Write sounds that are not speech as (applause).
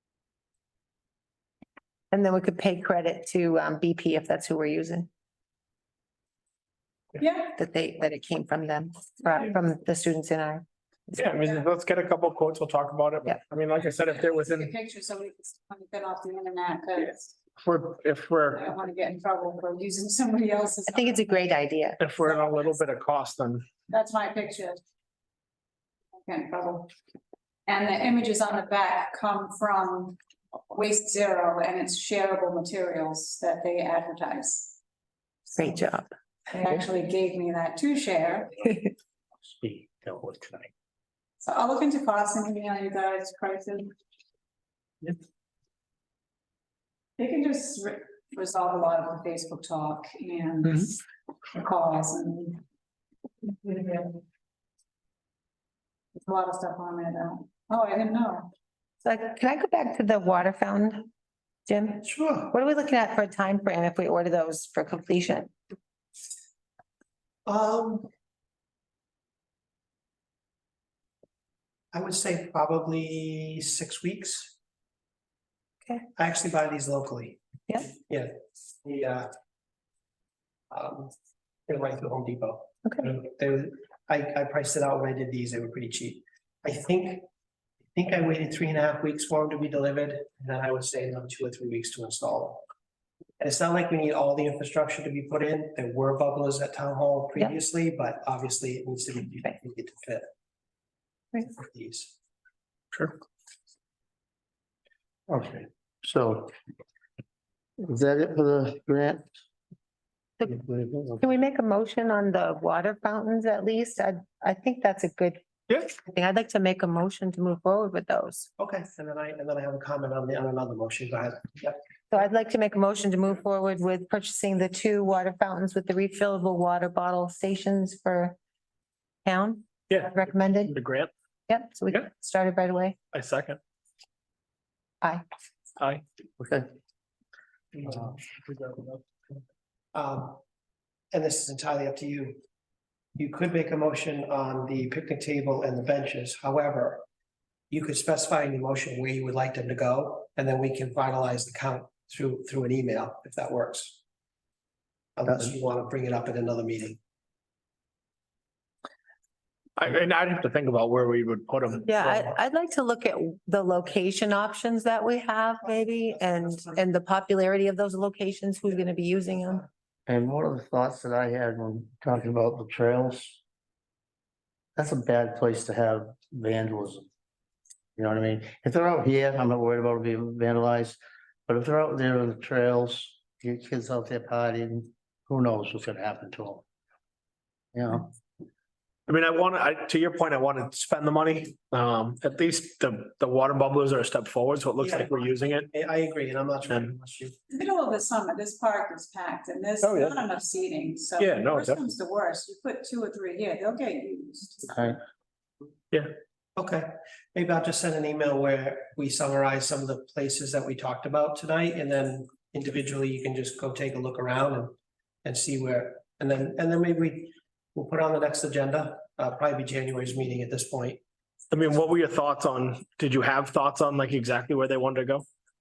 And then we could pay credit to um, BP if that's who we're using, Yeah, that they, that it came from them, from from the students in our. yeah, I mean, let's get a couple quotes, we'll talk about it, but, I mean, like I said, if they're take a within, picture, somebody can get off the internet, because if we're, if we're, I don't want to get in trouble for using (laughs) somebody else's. I think it's a great idea. if we're in a little bit of cost, then That's my picture. Get in trouble. And the images on the back come from Waste Zero, and it's shareable materials that they advertise. Great job. They actually gave me that to share, be dealt with tonight. so I'll look into costs and email you guys prices. Yep. They can just re- resolve a lot of the Facebook talk and Mm-hmm. the calls and. There's a lot of stuff on there that, oh, I didn't know. So can I go back to the water fountain, Jim? Sure. What are we looking at for a time frame if we order those for completion? Um. I would say probably six weeks. Okay. I actually buy these locally. Yeah. Yeah, the, uh. Um, they're right through Home Depot. Okay. They, were- I, I priced it out when I did these, they were pretty cheap. I think, I think I waited three and a half weeks for them to be delivered, and then I would say another two or three weeks to install them. And it's not like we need all the infrastructure to be put in. There were bubblers at town hall Yeah. previously, but obviously it needs to be, we Right. need to fit. Right. for These. Sure. Okay, so. Is that it for the grant? Can we make a motion on the water fountains at least? I, I think that's a good Yes. thing. I'd like to make a motion to move forward with those. Okay, and then I, and then I have a comment on the, on another motion. Go ahead. Yep, So I'd like to make a motion to move forward with purchasing the two water fountains with the refillable water bottle stations for town. Yeah. Recommended. The grant, Yep, so we Yeah. started right away. I second. Aye. Aye. Uh, Okay. Um, and this is entirely up to you. You could make a motion on the picnic table and the benches, however. You could specify in your motion where you would like them to go, and then we can finalize the count through, through an email, if that works. Unless you want to bring it up at another meeting. I, and I'd have to think about where we would put them. Yeah, I, I'd like to look at the location options that we have maybe and, and the popularity of those locations, who's going to be using them. And one of the thoughts that I had when talking about the trails. That's a bad place to have vandalism. You know what I mean? If they're out here, I'm not worried about it being vandalized, but if they're out there on the trails, your kids out there partying, who knows what's gonna happen to them? You know, I mean, I want to, I, to your point, I want to spend the money. Um, at least the, the water bubblers are a step forward, so it looks Yeah. like we're using it. I, I agree, and I'm not trying to rush you. Middle of the summer, this park is packed and there's Oh, yeah. not enough seating, so. Yeah, no, Worst comes to worst, you put two or three here, they'll get used. I, Okay, maybe I'll just send an email where we summarize some of the places that we talked about tonight, and then individually, you can just go take a look around and. And see where, and then, and then maybe we, we'll put on the next agenda, uh, probably be January's meeting at this point. I mean, what were your thoughts on, did you have thoughts on like exactly where they wanted to go?